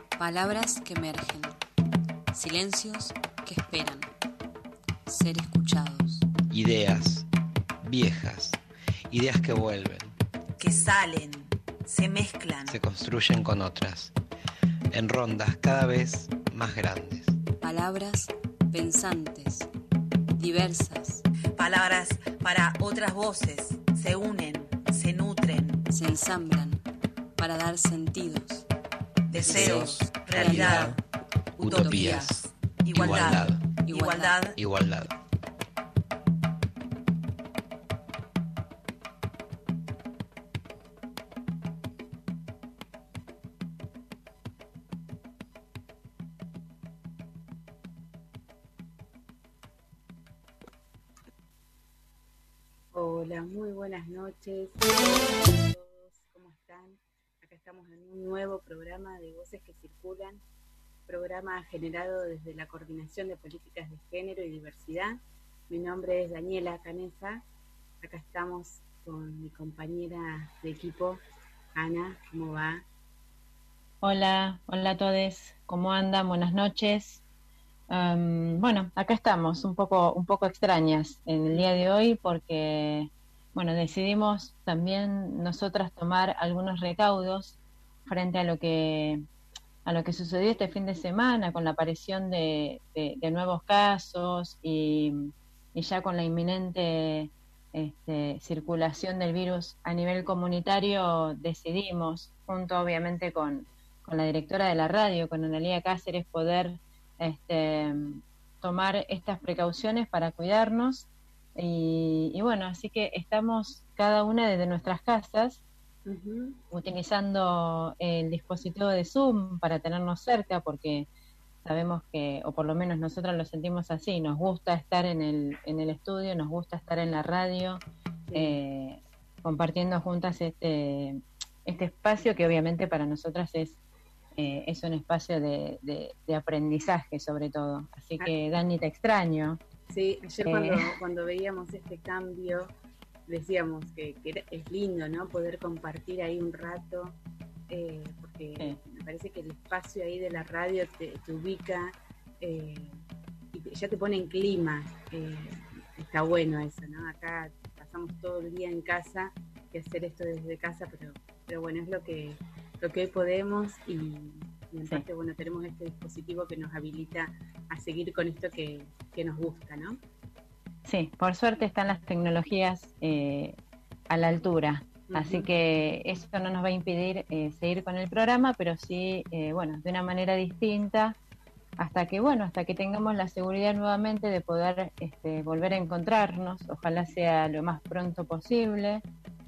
Palabras que emergen. Silencios que esperan. Ser escuchados. Ideas viejas, ideas que vuelven. Que salen, se mezclan. Se construyen con otras, en rondas cada vez más grandes. Palabras pensantes, diversas. Palabras para otras voces se unen, se nutren. Se ensamblan para dar sentidos. Deseos, realidad, utopías, igualdad, igualdad, igualdad. Generado desde la Coordinación de Políticas de Género y Diversidad. Mi nombre es Daniela Canesa. Acá estamos con mi compañera de equipo, Ana. ¿Cómo va? Hola, hola a todos. ¿Cómo andan? Buenas noches. Um, bueno, acá estamos, un poco, un poco extrañas en el día de hoy porque, bueno, decidimos también nosotras tomar algunos recaudos frente a lo que a lo que sucedió este fin de semana con la aparición de, nuevos casos y, y, ya con la inminente este, circulación del virus a nivel comunitario, decidimos, junto obviamente con, con la directora de la radio, con Analia Cáceres, poder este, tomar estas precauciones para cuidarnos. Y, y, bueno, así que estamos cada una desde nuestras casas uh -huh. utilizando el dispositivo de Zoom para tenernos cerca porque sabemos que, o por lo menos nosotros lo sentimos así, nos gusta estar en el, en el estudio, nos gusta estar en la radio, sí. eh, compartiendo juntas este, este espacio que obviamente para nosotras es eh, es un espacio de, de, de, aprendizaje sobre todo. Así que Dani, te extraño. Sí, ayer eh... cuando, cuando veíamos este cambio decíamos que, que es lindo, ¿no? Poder compartir ahí un rato, eh, porque sí. me parece que el espacio ahí de la radio te, te ubica eh, y te, ya te pone en clima. Eh, está bueno eso, ¿no? Acá pasamos todo el día en casa y hacer esto desde casa, pero, pero bueno, es lo que lo que hoy podemos y, y en sí. parte, bueno, tenemos este dispositivo que nos habilita a seguir con esto que, que nos gusta, ¿no? Sí, por suerte están las tecnologías eh, a la altura, uh -huh. así que eso no nos va a impedir eh, seguir con el programa, pero sí, eh, bueno, de una manera distinta, hasta que, bueno, hasta que tengamos la seguridad nuevamente de poder este, volver a encontrarnos, ojalá sea lo más pronto posible.